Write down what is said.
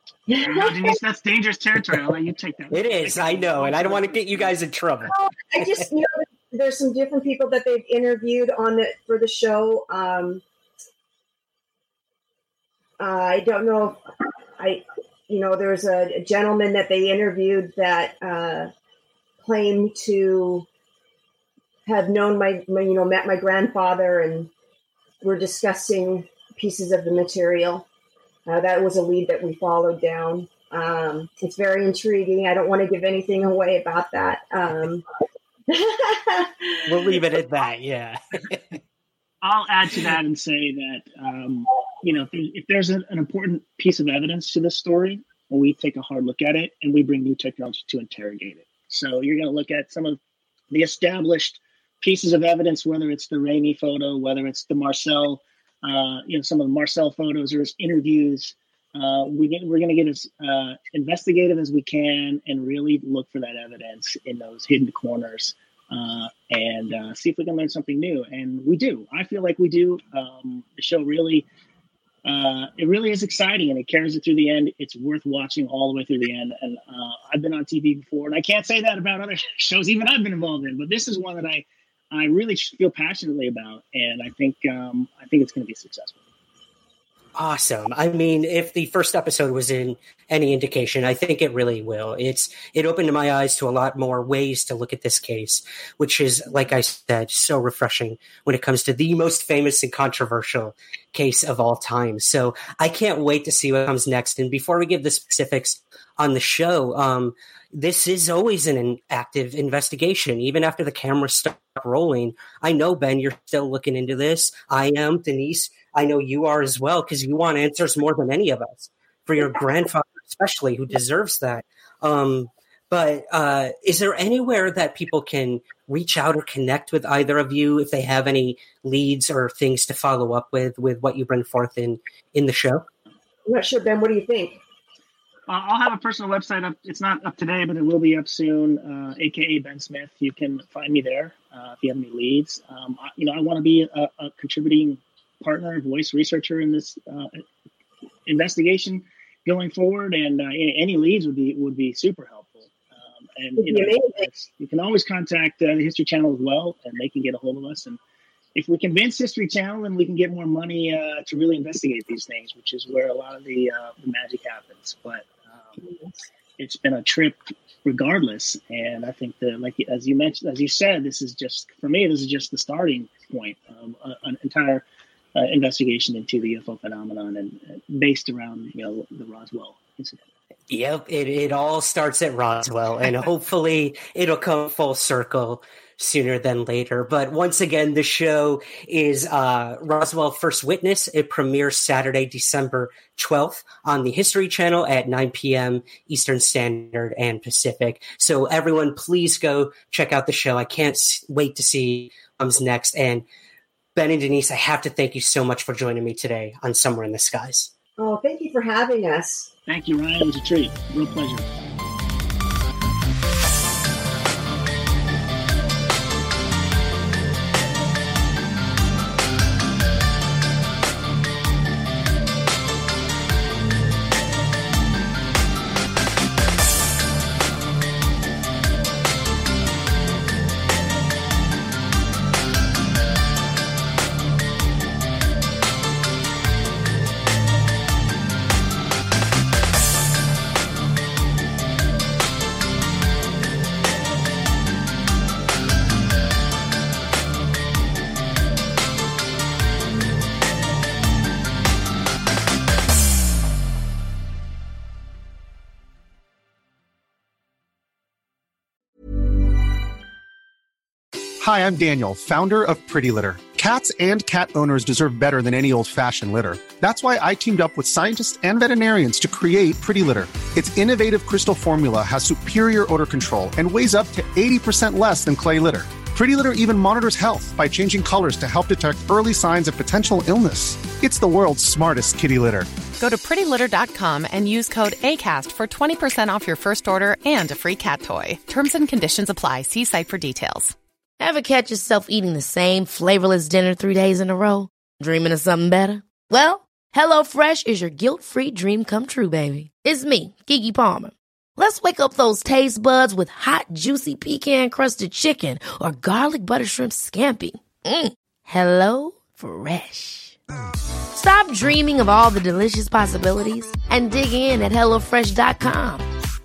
No, Denise, that's dangerous territory. I'll let you take that. It is, I know, and I don't want to get you guys in trouble. I just you know there's some different people that they've interviewed on the for the show. Um, I don't know. If I you know there's a, a gentleman that they interviewed that uh, claimed to have known my, my you know met my grandfather and we're discussing pieces of the material. Uh, that was a lead that we followed down. Um, it's very intriguing. I don't want to give anything away about that. Um, we'll leave it at that. Yeah. I'll add to that and say that um, you know if there's an, an, important piece of evidence to this story, we take a hard look at it and we bring new technology to interrogate it. So you're going to look at some of the established pieces of evidence, whether it's the Ramey photo, whether it's the Marcel uh, you know, some of the Marcel photos or his interviews. Uh, we get, we're going to get as uh, investigative as we can and really look for that evidence in those hidden corners uh, and uh, see if we can learn something new. And we do. I feel like we do. Um, the show really, uh, it really is exciting and it carries it through the end. It's worth watching all the way through the end. And uh I've been on TV before, and I can't say that about other shows even I've been involved in, but this is one that I I really feel passionately about, and I think um, I think it's going to be successful. Awesome. I mean, if the first episode was in any indication, I think it really will. It's it opened my eyes to a lot more ways to look at this case, which is, like I said, so refreshing when it comes to the most famous and controversial case of all time. So I can't wait to see what comes next. And before we give the specifics on the show, um, this is always an active investigation, even after the cameras stop rolling. I know, Ben, you're still looking into this. I am. Denise, I know you are as well, because you want answers more than any of us for your grandfather, especially, who deserves that. Um, but uh, is there anywhere that people can reach out or connect with either of you if they have any leads or things to follow up with with what you bring forth in in the show? I'm not sure, Ben. What do you think? Uh, I'll have a personal website up. It's not up today, but it will be up soon. Uh, AKA Ben Smith. You can find me there uh, if you have any leads. Um, I, you know, I want to be a, a, contributing partner, voice researcher in this uh, investigation going forward, and uh, any leads would be would be super helpful. Um, and you know, you can always contact uh, the History Channel as well, and they can get a hold of us and if we convince History Channel, then we can get more money uh, to really investigate these things, which is where a lot of the, uh, the magic happens. But it's been a trip regardless. And I think that, like as you mentioned, as you said, this is just for me. This is just the starting point of an entire uh, investigation into the UFO phenomenon, and uh, based around you know the Roswell incident. Yep, it, it all starts at Roswell, and hopefully it'll come full circle sooner than later. But once again, the show is uh, Roswell First Witness. It premieres Saturday, December 12th on the History Channel at 9 p.m. Eastern Standard and Pacific. So everyone, please go check out the show. I can't wait to see comes next. And Ben and Denise, I have to thank you so much for joining me today on Somewhere in the Skies. Oh, thank you for having us. Thank you, Ryan. It was a treat. Real pleasure. Hi, I'm Daniel, founder of Pretty Litter. Cats and cat owners deserve better than any old fashioned litter. That's why I teamed up with scientists and veterinarians to create Pretty Litter. Its innovative crystal formula has superior odor control and weighs up to 80% less than clay litter. Pretty Litter even monitors health by changing colors to help detect early signs of potential illness. It's the world's smartest kitty litter. Go to prettylitter.com and use code ACAST for 20% off your first order and a free cat toy. Terms and conditions apply. See site for details. Ever catch yourself eating the same flavorless dinner three days in a row? Dreaming of something better? Well, HelloFresh is your guilt free dream come true, baby. It's me, Keke Palmer. Let's wake up those taste buds with hot, juicy pecan crusted chicken or garlic butter shrimp scampi. Mm. Hello Fresh. Stop dreaming of all the delicious possibilities and dig in at HelloFresh.com.